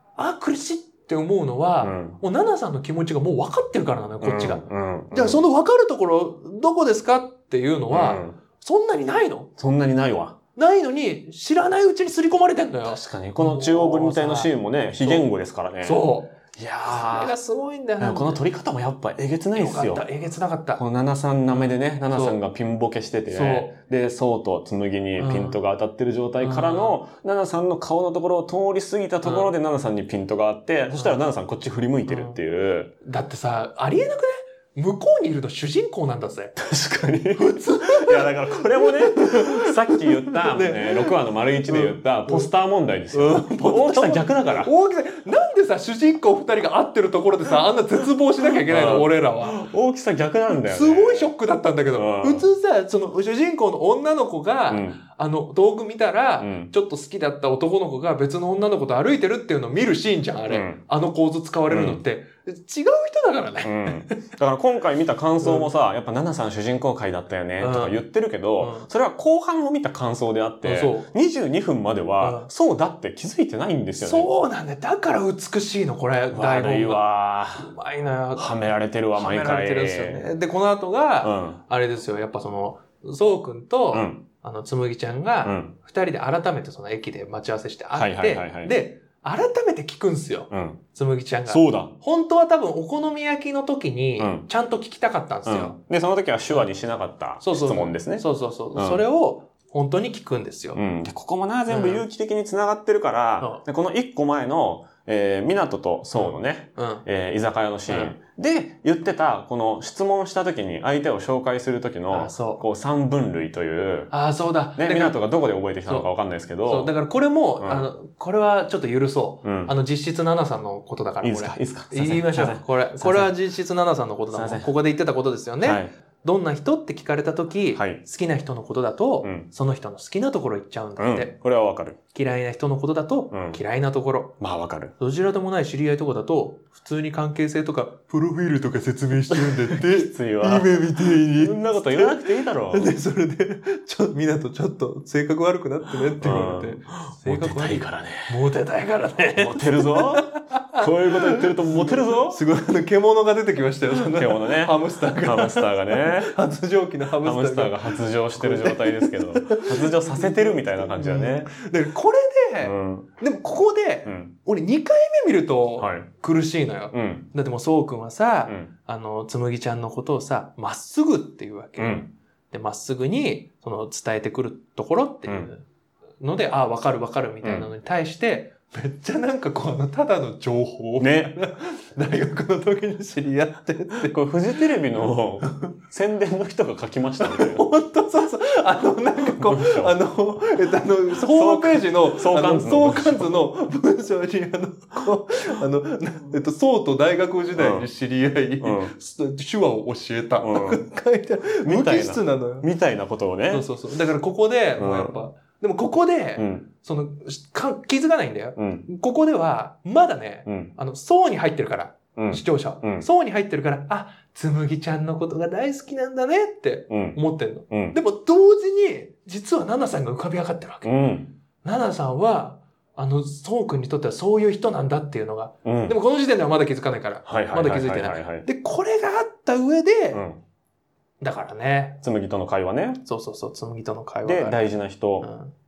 あ、苦しいって思うのは、うんもうナナさんの気持ちがもう分かってるからなのよ、こっちが。うん。うんだからその分かるところ、どこですかっていうのは、うんそんなにないのそんなにないわ。ないのに、知らないうちに刷り込まれてんのよ。確かに。この中央分離帯のシーンもね、非言語ですからね。そう。う。いそれやがすごいんだよーな。この撮り方もやっぱえげつないよっすかっよた。。えげつなかった。この7-3なめでね、7さんがピンボケしててね、そで、そうと紬にピントが当たってる状態からの、7さんの顔のところを通り過ぎたところで7さんにピントがあって、そしたら7さんこっち振り向いてるっていう。う。だってさ、ありえなくね向こうにいるの主人公なん だぜ。確かに。いや、だからこれ もね、さっき言った、ね、6話の丸1で言ったポスター問題ですよ。大きさ逆だから。大きさ、なんでさ、主人公二人が会ってるところで さ、あんな絶望しなきゃいけないうんの、俺らは。大きさ逆なんだよね。すごいショックだったんだけど、うん普通さ、その主人公の女の子が、うん。あの、道具見たら、うんちょっと好きだった男の子が別の女の子と歩いてるっていうのを見るシーンじゃん、あれ。うんあの構図使われるのって。違う人だからうね。ん、だから今回見た感想もさ、やっぱナナさん主人公回だったよねとか言ってるけど、うんそれは後半を見た感想であって、そう22分までは、うんそうだって気づいてないんですよね。そうなんだよ。だから美しいの、これ、台悪い本が。わ。うまいなはめられてるわ、はめ毎回。られてるんですよね。で、この後が、うん。あれですよ、やっぱその、そうくんと、うん。あの、つむぎちゃんうが、ん。二人で改めてその駅で待ち合わせして会っはいはいはいはて、いで、改めて聞くんすよ、うん。つむぎちゃんが。そうだ。本当は多分お好み焼きの時にうん、ちゃんと聞きたかったんですうよ。ん。で、その時は手話にしなかったそう質そう問ですね。そうそうそう。うんそれを、本当に聞くんですよ。うん。で、ここもな、全部有機的に繋がってるからそ、でこの一個前の、えー、港とそうのね、うん。えー居酒屋のシーン、で言ってた、この質問した時に相手を紹介する時あの、そう。こう三分類という、ああ、そうだ。ね、だから港がどこで覚えてきたのかわかんないですけそう、ど、だからこれも、うんあの、これはちょっと許そう。うんあ。の、実質7さんのことだから、いいですこれかいい。ですか言いましょすいうま。せんこれせん。これは実質7さんのことだすいもまん。せんここで言ってたことですよね。はい。どんな人って聞かれたとき、はい。好きな人のことだと、うん。その人の好きなところ行っちゃうんうだって。ん。これはわかる。嫌いな人のことだと、うん嫌いなところ。まあわかる。どちらでもない知り合いとかだと、普通に関係性とか、プロフィールとか説明してるん だって。きついわ。夢みたいに。そんなこと言わなくていいだろう。で、それで、ちょ、みなとちょっと性格悪くなってねって言われて。モテ性格た悪いいからね。モテたいからね。モテるぞ。こういうこと言ってるとモテるぞ。すごい、あの、獣が出てきましたよ、その獣ねハムスターハが。ムスターがね。発情期のハムハムススタターーが。が発情してる状態ですけど、発情させてるみたいな感じだね。で、これうで、ん。でもここでう、ん。俺2回目見るとはい。苦しいのよ。うん。だってもう、そうくんはさ、うん。あの、つむぎちゃんのことをさ、まっすぐっていうわけ。うん。で、まっすぐに、その、伝えてくるところっていうので、ああ、わかるわかるみたいなのに対して、めっちゃなんかこう、あの、ただの情報。ね。大学の時に知り合ってって。 これフジテレビの宣伝の人が書きましたみたいな。本当そうそう。あの、なんかこ文章う、あの、えっと、あの、ホームページの、相関あの図の相関図の文章に、あの、こう、あの、なえっと、そうと大学時代に知り合い、うんす手話を教えた。うん書いてある。無みたいな機質なのよ。みたいなことをそねう。そうそう。だからここで、もうやっぱ、でもここで、うん。そのか、気づかないんだよ。うん。ここでは、まだね、うん。あの、層に入ってるから、うん。視聴者は。うん層に入ってるから、あ、つむぎちゃんのことが大好きなんだねってうん。思ってんの。うん。でも同時に、実はナナさんが浮かび上がってるわけ。うん。ナナさんは、あの、そうくんにとってはそういう人なんだっていうのが。うんで。もこの時点ではまだ気づかないから。はいはまいだは気いづいはていはないはいい。。で、これがあった上でう、ん。だからね、つむぎとの会話ね。そうそうそう、つむぎとの会話で、が。大事なう人、ん。